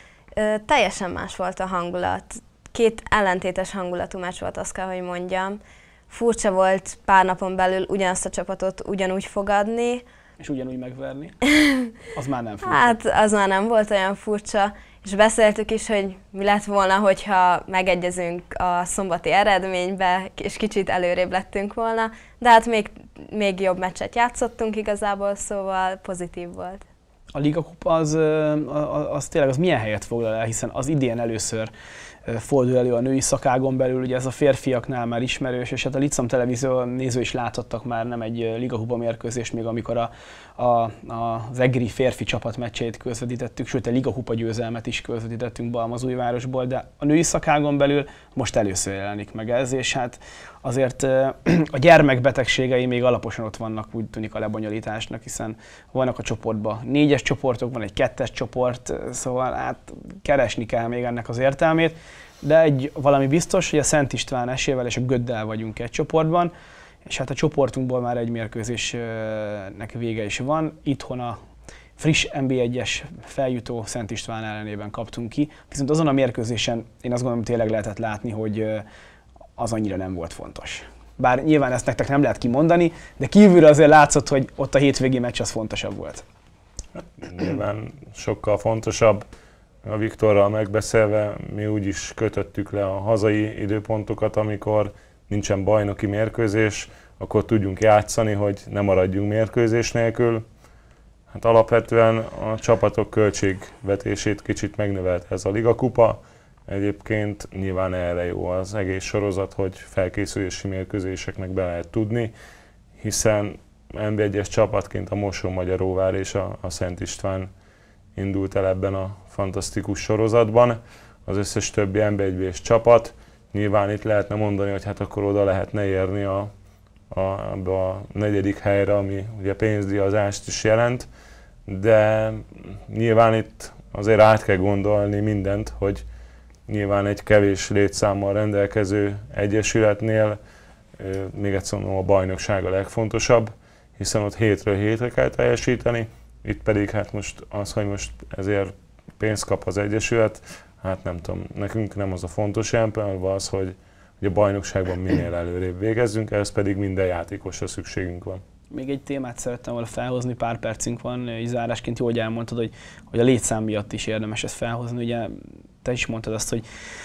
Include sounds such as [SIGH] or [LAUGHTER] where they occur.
Teljesen más volt a hangulat. Két ellentétes hangulatú meccs volt, azt kell, hogy mondjam. Furcsa volt pár napon belül ugyanazt a csapatot ugyanúgy fogadni. És ugyanúgy megverni? [LAUGHS] Az már nem furcsa. Hát az már nem volt olyan furcsa és beszéltük is, hogy mi lett volna, hogyha megegyezünk a szombati eredménybe, és kicsit előrébb lettünk volna, de hát még, még jobb meccset játszottunk igazából, szóval pozitív volt. A Liga Kupa az, az, az tényleg az milyen helyet foglal el, hiszen az idén először fordul elő a női szakágon belül, ugye ez a férfiaknál már ismerős, és hát a Licam televízió néző is láthattak már nem egy Liga Kupa mérkőzést, még amikor a, a, a, az egri férfi csapat meccsét közvetítettük, sőt a Liga Kupa győzelmet is közvetítettünk Balmazújvárosból, de a női szakágon belül most először jelenik meg ez, és hát azért [CLEARS THROAT] a gyermekbetegségei még alaposan ott vannak, úgy tűnik a lebonyolításnak, hiszen vannak a csoportban négyes csoportok, van egy kettes csoport, szóval hát keresni kell még ennek az értelmét, de egy valami biztos, hogy a Szent István esével és a Göddel vagyunk egy csoportban, és hát a csoportunkból már egy mérkőzésnek vége is van. Itthon a friss NB1-es feljutó Szent István ellenében kaptunk ki, viszont azon a mérkőzésen én azt gondolom tényleg lehetett látni, hogy az annyira nem volt fontos. Bár nyilván ezt nektek nem lehet kimondani, de kívülről azért látszott, hogy ott a hétvégi meccs az fontosabb volt. Hát, nyilván sokkal fontosabb. A Viktorral megbeszélve mi úgy is kötöttük le a hazai időpontokat, amikor nincsen bajnoki mérkőzés, akkor tudjunk játszani, hogy ne maradjunk mérkőzés nélkül. Hát alapvetően a csapatok költségvetését kicsit megnövelt ez a Liga Kupa, Egyébként nyilván erre jó az egész sorozat, hogy felkészülési mérkőzéseknek be lehet tudni, hiszen NB1-es csapatként a Moson Magyaróvár és a, a Szent István indult el ebben a fantasztikus sorozatban. Az összes többi nb 1 csapat, nyilván itt lehetne mondani, hogy hát akkor oda lehetne érni a, a, a negyedik helyre, ami ugye pénzdíjazást is jelent, de nyilván itt azért át kell gondolni mindent, hogy Nyilván egy kevés létszámmal rendelkező egyesületnél még egyszer mondom, a bajnokság a legfontosabb, hiszen ott hétről hétre kell teljesíteni, itt pedig hát most az, hogy most ezért pénzt kap az egyesület, hát nem tudom, nekünk nem az a fontos pillanatban az, hogy, hogy a bajnokságban minél előrébb végezzünk, ehhez pedig minden játékosra szükségünk van. még egy témát szerettem volna felhozni, pár percünk van, így zárásként jó, hogy elmondtad, hogy, hogy a létszám miatt is érdemes ezt felhozni. Ugye te is mondtad azt, hogy